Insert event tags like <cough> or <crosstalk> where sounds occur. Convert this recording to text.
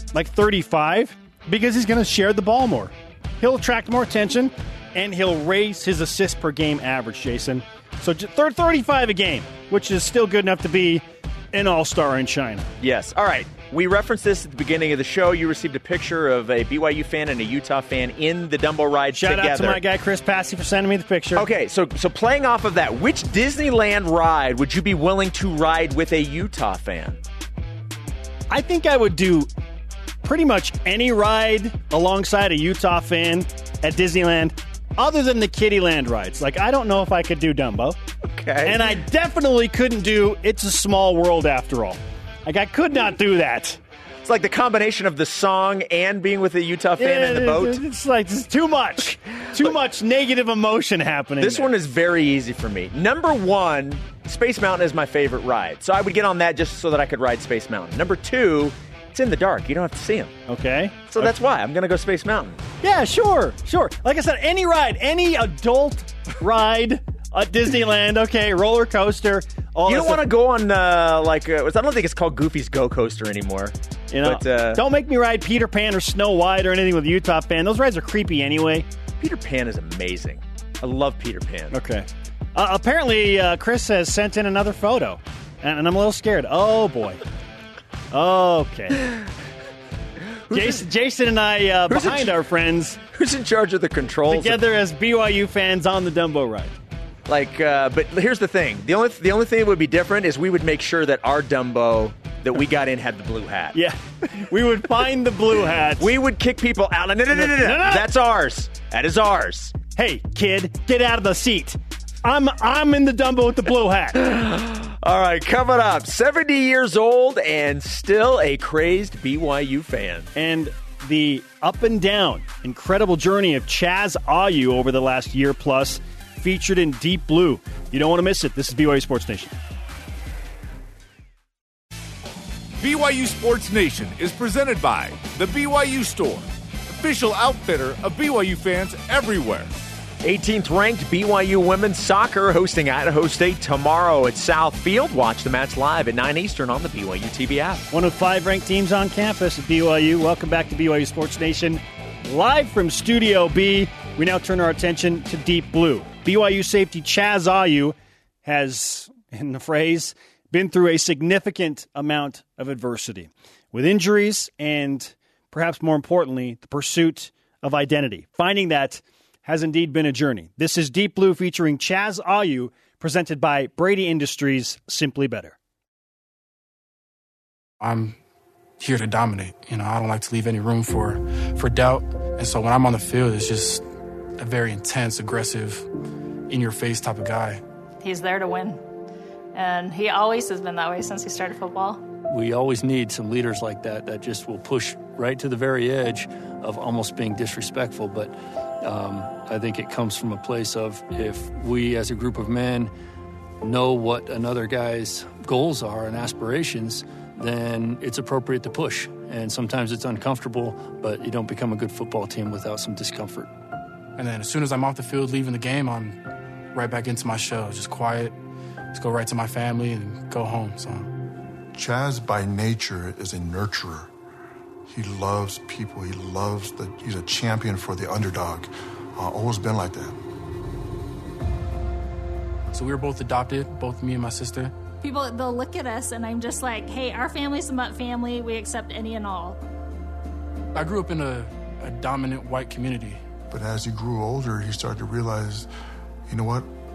like 35, because he's going to share the ball more. He'll attract more attention, and he'll raise his assist per game average, Jason. So j- thir- 35 a game, which is still good enough to be an all star in China. Yes. All right. We referenced this at the beginning of the show. You received a picture of a BYU fan and a Utah fan in the Dumbo ride Shout together. out to my guy Chris Passy for sending me the picture. Okay, so so playing off of that, which Disneyland ride would you be willing to ride with a Utah fan? I think I would do pretty much any ride alongside a Utah fan at Disneyland, other than the Kittyland rides. Like, I don't know if I could do Dumbo. Okay. And I definitely couldn't do It's a Small World after all. Like, I could not do that. It's like the combination of the song and being with a Utah fan in the boat. It's like it's too much. Too much negative emotion happening. This there. one is very easy for me. Number one, Space Mountain is my favorite ride. So I would get on that just so that I could ride Space Mountain. Number two, it's in the dark. You don't have to see them. Okay. So that's why I'm going to go Space Mountain. Yeah, sure, sure. Like I said, any ride, any adult ride at Disneyland, okay, roller coaster. All You don't want to go on, uh, like, uh, I don't think it's called Goofy's Go Coaster anymore. You know, but, uh, don't make me ride Peter Pan or Snow White or anything with Utah fan. Those rides are creepy anyway. Peter Pan is amazing. I love Peter Pan. Okay. Uh, apparently, uh, Chris has sent in another photo, and, and I'm a little scared. Oh boy. Okay. Jason, Jason and I uh, Who's behind our friends Who's in charge of the controls? together as BYU fans on the Dumbo ride. Like, uh, but here's the thing: the only the only thing that would be different is we would make sure that our Dumbo that we got in had the blue hat. Yeah, we would find the blue hats. We would kick people out. No, no, no, no, no, no. No, no. That's ours. That is ours. hey kid, get out of the seat. I'm I'm in the Dumbo with the blue hat. <gasps> All right, coming up, 70 years old and still a crazed BYU fan. and the up and down, incredible journey of Chaz Ayu over the last year plus, featured in Deep Blue. You don't want to miss it. This is BYU Sports Nation. BYU Sports Nation is presented by The BYU Store, official outfitter of BYU fans everywhere. 18th ranked BYU women's soccer hosting Idaho State tomorrow at South Field. Watch the match live at 9 Eastern on the BYU TV app. One of five ranked teams on campus at BYU. Welcome back to BYU Sports Nation. Live from Studio B, we now turn our attention to Deep Blue. BYU safety Chaz Ayu has, in the phrase, been through a significant amount of adversity with injuries and perhaps more importantly, the pursuit of identity. Finding that has indeed been a journey. This is Deep Blue featuring Chaz Ayu, presented by Brady Industries Simply Better. I'm here to dominate. You know, I don't like to leave any room for for doubt. And so when I'm on the field, it's just a very intense, aggressive, in your face type of guy. He's there to win. And he always has been that way since he started football. We always need some leaders like that that just will push right to the very edge of almost being disrespectful. But um, I think it comes from a place of if we as a group of men know what another guy's goals are and aspirations, then it's appropriate to push. and sometimes it's uncomfortable, but you don't become a good football team without some discomfort. And then as soon as I'm off the field leaving the game, I'm right back into my shell, just quiet, just go right to my family and go home. So Chaz by nature is a nurturer. He loves people. He loves the. He's a champion for the underdog. Uh, always been like that. So we were both adopted, both me and my sister. People, they'll look at us, and I'm just like, hey, our family's a Mutt family. We accept any and all. I grew up in a, a dominant white community. But as he grew older, he started to realize, you know what,